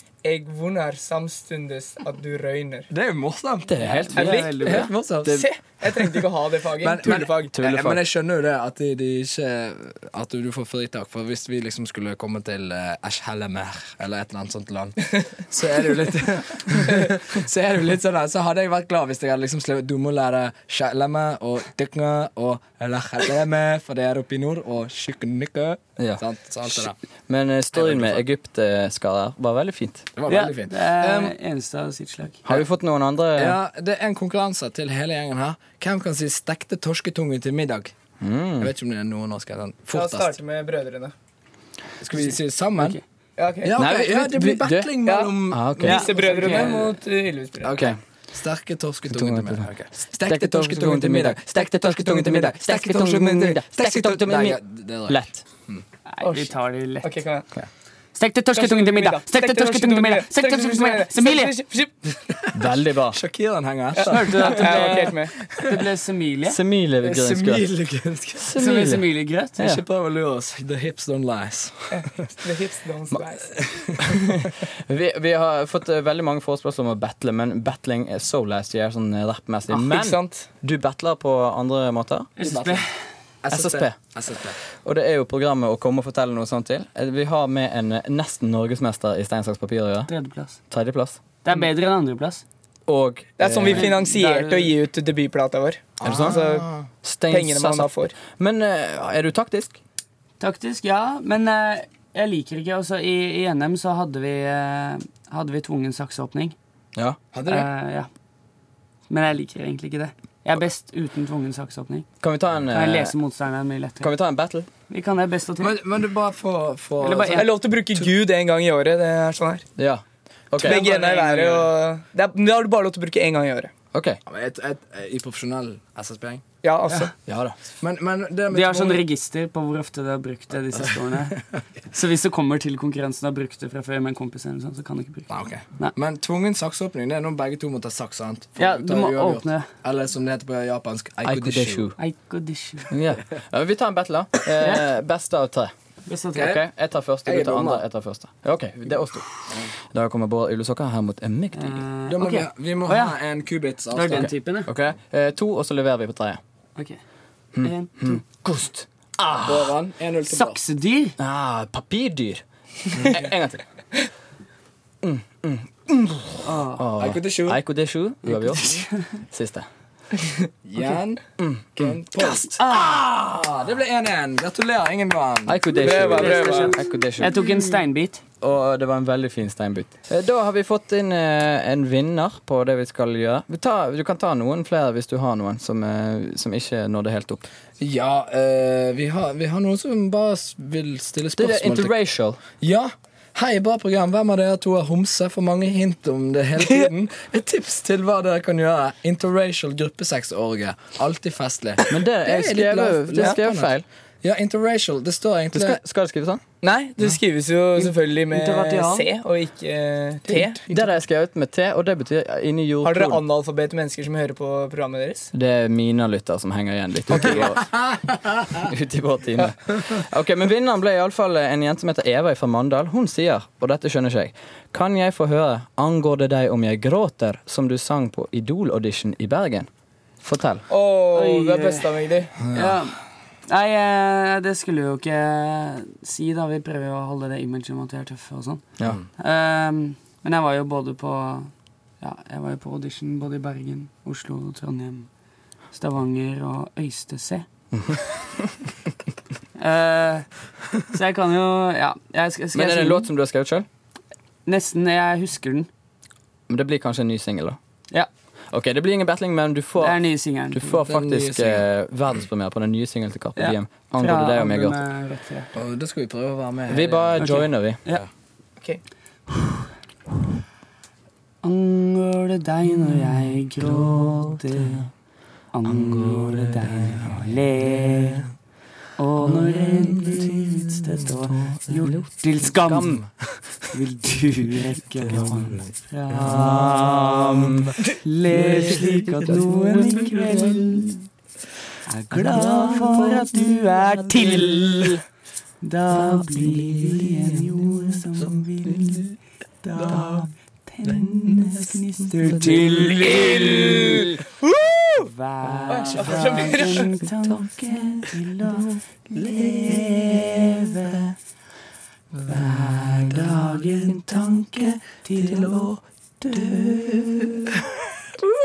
Jeg voner samstundes at du røyner. Det er jo morsomt. Det er helt Er fint. det likt? Helt morsomt. Se! Jeg trengte ikke å ha det faget. Men- Tullefag. Eh, Men jeg skjønner jo det at, de, de ikke, at du får fritak. For hvis vi liksom skulle komme til eh, Ashelemer eller et eller annet sånt land, så er det jo litt Så er det jo litt sånn der, Så hadde jeg vært glad hvis jeg hadde liksom slevet Du må lære Sheleme og Dykne og Lacheleme, for det er oppe i nord, og Skykkenikke. Ja. Sant? Så alt det der. Men eh, storyen med Egypt-skader var veldig fint. Det var Ja, veldig det fint. Um, er eneste av sitt slag. Har vi fått noen andre? Ja, Det er en konkurranse til hele gjengen her. Hvem kan si 'stekte torsketunge til middag'? Mm. Jeg vet ikke om det er noe norsk. eller sånn. La oss Fortest. starte med brødrene. Skal vi si det sammen? Ja, ok. Ja, ok. Nei, vi- ja, det blir vi- du- battling ja. mellom Ah, ok. Nisebrødrene mot uh, Ylvis-brødrene. Ok. Sterke torsketunge til middag. Ok. Stekte torsketunge til middag. Stekte torsketunge til middag. Stekte torsketunge til middag. Stekte torsketunge til middag. Nei, ja, det- det er rett. Lett. Nei, vi tar det lett. Ok, kom igjen. Stekte torsketungen til middag! Stekte torsketungen til middag! Stekte torsketungen til middag! Semilie! Veldig bra. Shakiran henger etter. Hørte du at det Jeg var ble, ikke helt med. det ble semilie? Semilegrynsgrøt. Semilegrønsk. Det ble semiliegrøt. Ja. Ikke prøv å lure oss. The hips don't lies. The hips don't slice. Vi, vi har fått eh, veldig mange forespørsler om å battle, men battling er so last year, sånn eh, rappmessig. Ah, Ikke Men sant? du battler på andre måter. SSB. SSB. SSB. Og det er jo programmet å komme og fortelle noe sånt til. Eh, Vi har med en eh, nesten norgesmester i stein, saks, papir å gjøre. Tredjeplass. Tredjeplass. Det er bedre enn andreplass. Og Det er sånn vi eh, finansierte å gi ut debutplata vår. Er det sånn? Altså, Stein, pengene man saks- da får. Men eh, er du taktisk? Taktisk, ja. Men eh, jeg liker ikke altså, i, I NM så hadde vi, eh, hadde vi tvungen sakseåpning. Ja. Hadde du? Eh, ja. Men jeg liker egentlig ikke det. Jeg er best uten tvungen sakseåpning. Kan vi ta en, Kan jeg eh, lese motstanderen mye kan lettere? vi ta en battle? Vi kan det best av Men, til. men du bare får for, Eller Det bare er lov til å bruke Gud en gang i året. Det er sånn her. Ja. Ok. Begge hendene i været. og- Det er- Da har du bare lov til å bruke én gang i året. Ok. et, et, I profesjonell SSB-gjeng. Ja, altså. Ja da. Men, men det med De har sånn tvungen- register på hvor ofte de har brukt det de siste årene. Så hvis det kommer til konkurransen og har brukt det fra før med en kompis, eller sånn, så kan du ikke bruke det. Nei, Ah, ok. Nei. Men tvungen saksåpning det er når begge to må ta saks. sant? For Ja, å du ta må uavgjort. åpne. Eller som det heter på japansk, aikodishu. Aikodeshu. Aikodishu. Ja. Ja, Vi tar en battle, da. Eh, beste av tre. Best av Ok, tre. Jeg tar første, Jeg du er tar dommer. andre, jeg tar første. Ja, Ok, Det er oss to. Da kommer Bård Ulesokker her mot en mektig. Eh, Eh, Da må Ok, vi, vi må Å, ja. ha en kubits Det er avstand. den typen, ja. Ok, eh, To, og så leverer vi på tredje. Ok. En, to. Kost. Ovan. 1-0 til Brann. Saksedyr. Ah, papirdyr. Mm. En en gang til. Mm, Ah. Eiko til sju. Eiko D7, uavgjort. Siste. Jan Mm. Kast. Ah, det ble 1-1. Gratulerer, ingen vant. Eiko D7. Prøva, prøva. Eiko D7. Jeg tok en steinbit. Og det var en veldig fin steinbit. Eh, Da har vi fått inn eh, en vinner på det vi skal gjøre. Vi tar, du kan ta noen flere hvis du har noen som, eh, som ikke nådde helt opp. Ja, eh, vi, har, vi har noen som bare s- vil stille Det er spørsmål til interracial. Ja. Hei, bra program. Hvem av dere to er homse? For mange hint om det hele tiden. Et tips til hva dere kan gjøre. Interracial gruppesexorgie. Alltid festlig. Men det er litt lav- skrevet, det er skrevet lavpannet. feil. Ja, interracial. Det står Det egentlig skal, skal det skrives sånn? Nei, det skrives jo selvfølgelig med Intervertial. C og ikke eh, T. Det der er skrevet med T, og det betyr inni Har dere jordkloden. analfabete mennesker som hører på programmet deres? Det er mine lyttere som henger igjen litt uti vår, ut i vår time. Ok, Men vinneren ble iallfall en jente som heter Eva fra Mandal. Hun sier, og dette skjønner ikke jeg Kan jeg få høre 'Angår det deg om jeg gråter', som du sang på Idol-audition i Bergen? Fortell. Å, Oi, du er oi. best av meg, du. Ja. Nei, eh, det skulle jeg jo ikke si, da. Vi prøver jo å holde det imaget om at vi er tøffe og sånn. Ja. Ehm, men jeg var jo både på Ja, jeg var jo på audition både i Bergen, Oslo, Trondheim, Stavanger og Øystese. Eh, så jeg kan jo Ja. Jeg skal, skal Men jeg er det si en den? låt som du har skrevet sjøl? Nesten. Jeg husker den. Men det blir kanskje en ny singel, da. Ja, Ok, det blir ingen battling, men du Det er får, den nye singelen. du får Den nye faktisk eh, singelen. verdenspremiere på den nye singelen til Karpe Ja. Diem. 'Angår det deg om jeg gråter'. albumet rett før. Og da skal vi prøve å være med. Vi bare eh, Ok. joiner, vi. Angår det deg når jeg gråter? Angår det deg når jeg ler? Og når intet og gjort til skam, vil du rekke hånden fram. Ler slik at noen i kveld er glad for at du er til. Da blir vi en jord som vil. Da tennes gnister til ild. Hver dag en tanke til å leve. Hver dag en tanke til å